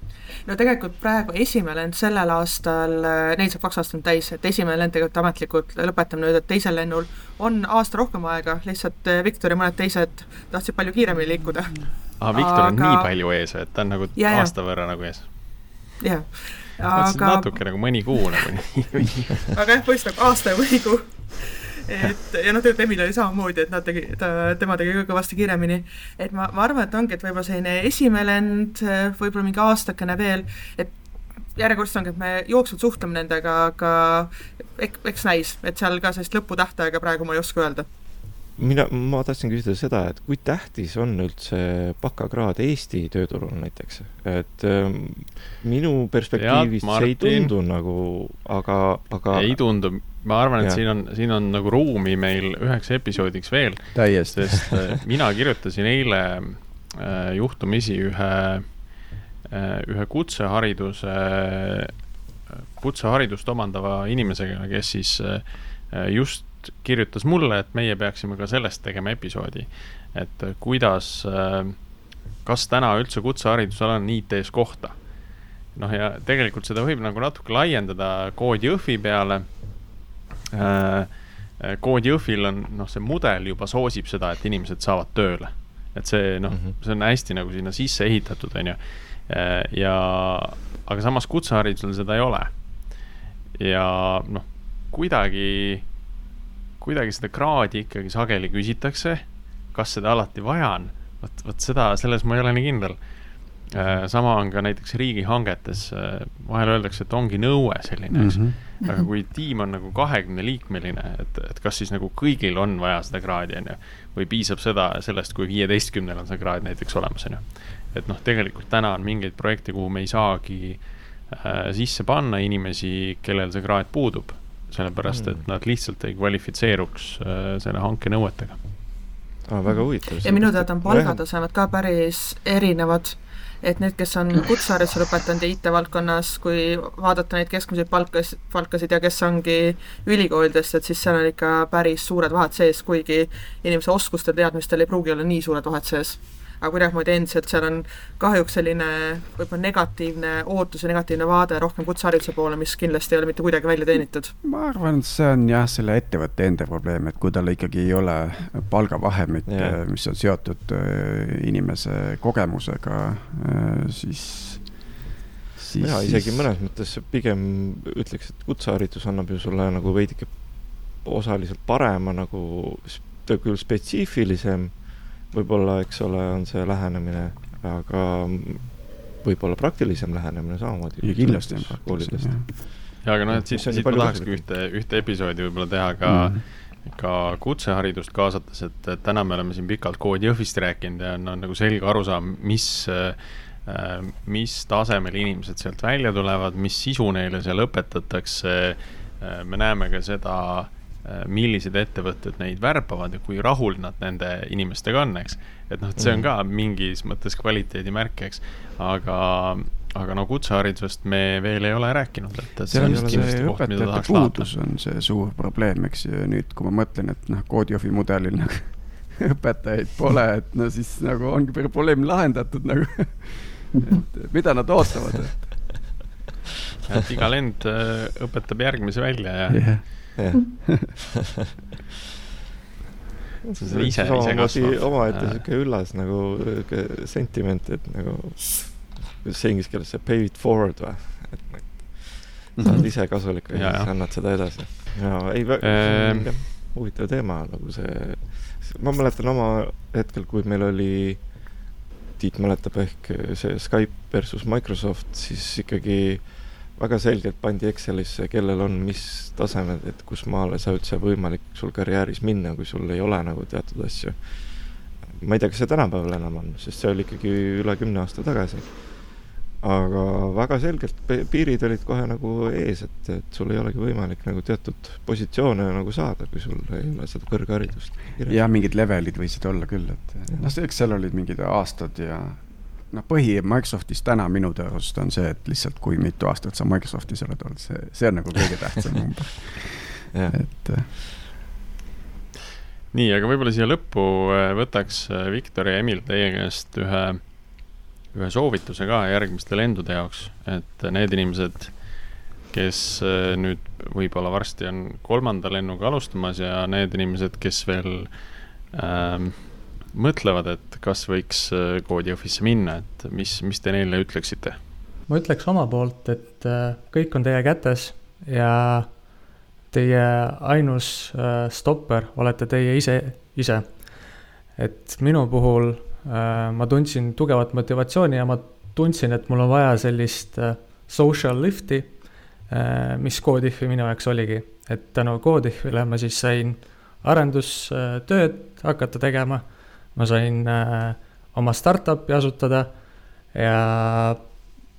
no tegelikult praegu esimene lend sellel aastal, eh, neil saab kaks aastat täis, et esimene lend tegelikult ametlikult lõpetame nüüd, et teisel lennul on aasta rohkem aega, lihtsalt eh, Viktor ja mõned teised tahtsid palju kiiremini liikuda. aa, Viktor aga... on nii palju ees, et ta on nagu ja, aasta võrra nagu ees? jah. aga natuke nagu mõni kuu nagu nii aga jah, nagu aasta ja mõni kuu et ja noh, tegelikult Emil oli samamoodi, et nad tegi, ta, tema tegi ka kõvasti kiiremini. et ma, ma arvan, et ongi, et võib-olla selline esimene lend, võib-olla mingi aastakene veel, et järjekordselt ongi, et me jooksvalt suhtleme nendega, aga eks, eks näis, et seal ka sellist lõputähtaega praegu ma ei oska öelda mina, ma tahtsin küsida seda, et kui tähtis on üldse bakakraad Eesti tööturul näiteks, et ähm, minu perspektiivist see ei tundu nagu, aga, aga. ei tundu, ma arvan, et ja. siin on, siin on nagu ruumi meil üheks episoodiks veel. sest äh, mina kirjutasin eile äh, juhtumisi ühe äh,, ühe kutsehariduse äh,, kutseharidust omandava inimesega, kes siis äh, just kirjutas mulle, et meie peaksime ka sellest tegema episoodi. et kuidas, äh, kas täna üldse kutseharidusel on IT-s kohta? noh, ja tegelikult seda võib nagu natuke laiendada koodi Jõhvi peale. Äh, koodi Jõhvil on, noh, see mudel juba soosib seda, et inimesed saavad tööle. et see, noh mm -hmm., see on hästi nagu sinna sisse ehitatud, on ju. Äh, ja, aga samas kutseharidusel seda ei ole. ja noh kuidagi, kuidagi seda kraadi ikkagi sageli küsitakse. kas seda alati vaja on? vot, vot seda, selles ma ei ole nii kindel Äh, sama on ka näiteks riigihangetes, äh, vahel öeldakse, et ongi nõue selline, eks mm. -hmm. aga kui tiim on nagu kahekümneliikmeline, et, et kas siis nagu kõigil on vaja seda kraadi, on ju. või piisab seda, sellest, kui viieteistkümnel on see kraad näiteks olemas, on ju. et noh, tegelikult täna on mingeid projekte, kuhu me ei saagi äh, sisse panna inimesi, kellel see kraad puudub. Sellepärast, et mm. nad lihtsalt ei kvalifitseeruks äh, selle hanke nõuetega ah,. väga huvitav. ja minu teada on palgatasemed ka päris erinevad et need, kes on kutsehariduse lõpetanud ja IT-valdkonnas, kui vaadata neid keskmiseid palkas, palkasid ja kes ongi ülikoolidest, et siis seal on ikka päris suured vahed sees, kuigi inimese oskustel, teadmistel ei pruugi olla nii suured vahed sees aga kuidagimoodi endiselt seal on kahjuks selline võib-olla negatiivne ootus ja negatiivne vaade rohkem kutsehariduse poole, mis kindlasti ei ole mitte kuidagi välja teenitud. ma arvan, et see on jah, selle ettevõtte enda probleem, et kui tal ikkagi ei ole palgavahemik yeah., mis on seotud äh, inimese kogemusega, äh, siis siis jaa, isegi siis... mõnes mõttes pigem ütleks, et kutseharidus annab ju sulle nagu veidike osaliselt parema nagu, ta küll spetsiifilisem võib-olla, eks ole, on see lähenemine, aga võib-olla praktilisem lähenemine samamoodi. ja kindlasti on praktilisem, jah. ja aga noh, et siit, siit ma tahakski ühte, ühte episoodi võib-olla teha ka mm, -hmm. ka kutseharidust kaasates, et, täna me oleme siin pikalt koodi Jõhvist rääkinud ja on, on nagu selge arusaam, mis äh, mis tasemel inimesed sealt välja tulevad, mis sisu neile seal õpetatakse. Äh, me näeme ka seda Äh, millised ettevõtted neid värbavad ja kui rahul nad nende inimestega on, eks. et noh, et see on mhm. ka mingis mõttes kvaliteedimärk, eks, aga, aga no kutseharidusest me veel ei ole rääkinud, et, et see on vist kindlasti koht, mida tahaks puudus on see suur probleem, eks ju, nüüd kui ma mõtlen, et noh, koodiofi mudelil nagu õpetajaid pole, et no siis nagu ongi probleem lahendatud nagu et mida nad ootavad, et et iga lend äh, õpetab järgmise välja ja yeah see on ise, ise kasvav. omaette sihuke üllas nagu sentiment, et nagu, kuidas see inglise keeles, see pay it forward või, et nagu sa oled ise kasulik ja siis annad seda edasi. ja ei ehm. väga, huvitav teema nagu see, ma mäletan oma hetkel, kui meil oli Tiit mäletab ehk see Skype versus Microsoft, siis ikkagi äh, väga selgelt pandi Excelisse, kellel on mis tasemed, et kus maale sa üldse võimalik sul karjääris minna, kui sul ei ole nagu teatud asju. ma ei tea, kas see tänapäeval enam on, sest see oli ikkagi üle kümne aasta tagasi. aga väga selgelt piirid olid kohe nagu ees, et, et sul ei olegi võimalik nagu teatud positsioone nagu saada, kui sul ei ole seda kõrgharidust. jah, mingid levelid võisid olla küll, et noh, eks seal olid mingid aastad ja noh, põhi Microsoftis täna minu arust on see, et lihtsalt kui mitu aastat sa Microsoftis oled olnud, see, see on nagu kõige tähtsam number et. Äh, nii, aga võib-olla siia lõppu äh, võtaks äh, Viktor ja Emil teie käest ühe, ühe soovituse ka järgmiste lendude jaoks, et need inimesed, kes nüüd võib-olla varsti on kolmanda lennuga alustamas ja need inimesed, kes veel ähm, mõtlevad, et kas võiks koodi äh, Office'i minna, et mis, mis te neile ütleksite? ma ütleks oma poolt, et äh, kõik on teie kätes ja teie ainus äh, stopper olete teie ise, ise. et minu puhul ma tundsin tugevat motivatsiooni ja ma tundsin, et mul on vaja sellist social lift'i, mis Codeifi minu jaoks oligi, et tänu Codeifile ma siis sain arendustööd hakata tegema ma sain äh, oma startup'i asutada ja